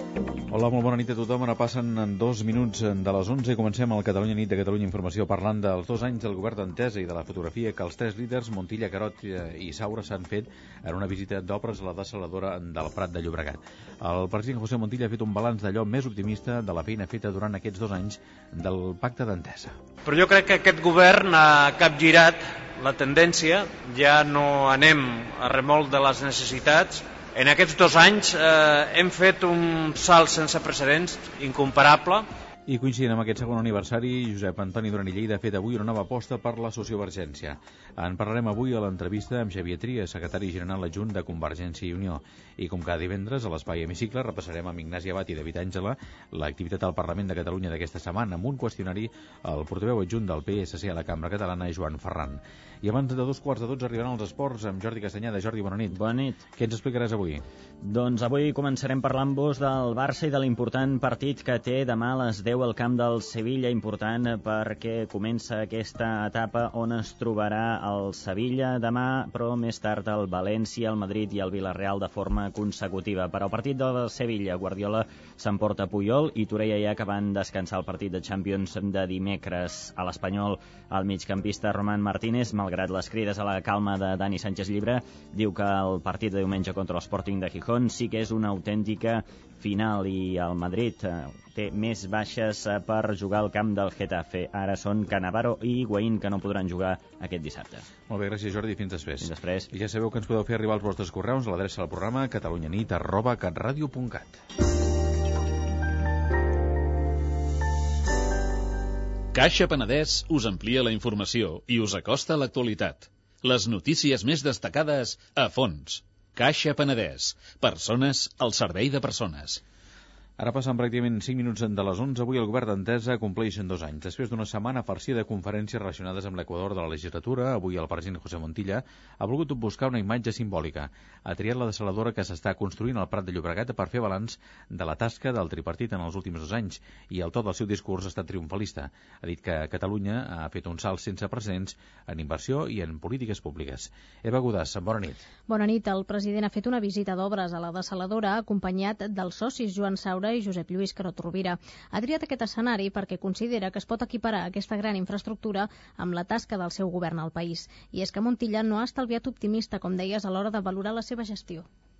Hola, molt bona nit a tothom. Ara passen en dos minuts de les 11 i comencem el Catalunya Nit de Catalunya Informació parlant dels dos anys del govern d'Entesa i de la fotografia que els tres líders, Montilla, Carot i Saura, s'han fet en una visita d'obres a la desaladora del Prat de Llobregat. El president José Montilla ha fet un balanç d'allò més optimista de la feina feta durant aquests dos anys del pacte d'Entesa. Però jo crec que aquest govern ha capgirat la tendència, ja no anem a remolc de les necessitats, en aquests dos anys eh, hem fet un salt sense precedents, incomparable. I coincidint amb aquest segon aniversari, Josep Antoni Duran i Lleida ha fet avui una nova aposta per la sociovergència. En parlarem avui a l'entrevista amb Xavier Tria, secretari general adjunt de Convergència i Unió. I com cada divendres, a l'Espai Hemicicle, repassarem amb Ignasi Abat i David Àngela l'activitat al Parlament de Catalunya d'aquesta setmana amb un qüestionari al portaveu adjunt del PSC a la Cambra Catalana, Joan Ferran. I abans de dos quarts de dotze arribaran els esports amb Jordi Castanyada. Jordi, bona nit. Bona nit. Què ens explicaràs avui? Doncs avui començarem parlant-vos del Barça i de l'important partit que té demà a les 10 al camp del Sevilla, important perquè comença aquesta etapa on es trobarà el Sevilla demà, però més tard el València, el Madrid i el Villarreal de forma consecutiva. Per al partit del Sevilla, Guardiola s'emporta Puyol i Torella ja que van descansar el partit de Champions de dimecres a l'Espanyol. El migcampista Roman Martínez, malgrat les crides a la calma de Dani Sánchez Llibre, diu que el partit de diumenge contra l'Sporting de Gijón sí que és una autèntica final i el Madrid eh, té més baixes eh, per jugar al camp del Getafe. Ara són Canavaro i Higuaín que no podran jugar aquest dissabte. Molt bé, gràcies Jordi, fins després. Fins després. I ja sabeu que ens podeu fer arribar els vostres correus a l'adreça del programa catalunyanit arroba catradio.cat. Caixa Penedès us amplia la informació i us acosta a l'actualitat. Les notícies més destacades a fons. Caixa Penedès. Persones al servei de persones. Ara passen pràcticament 5 minuts de les 11. Avui el govern d'Entesa compleix en dos anys. Després d'una setmana farcida de conferències relacionades amb l'Equador de la legislatura, avui el president José Montilla ha volgut buscar una imatge simbòlica. Ha triat la desaladora que s'està construint al Prat de Llobregat per fer balanç de la tasca del tripartit en els últims dos anys i el to del seu discurs ha estat triomfalista. Ha dit que Catalunya ha fet un salt sense precedents en inversió i en polítiques públiques. Eva Godàs, bona nit. Bona nit. El president ha fet una visita d'obres a la desaladora acompanyat dels socis Joan Saura i Josep Lluís Carot Rovira. Ha triat aquest escenari perquè considera que es pot equiparar aquesta gran infraestructura amb la tasca del seu govern al país. I és que Montilla no ha estalviat optimista, com deies, a l'hora de valorar la seva gestió.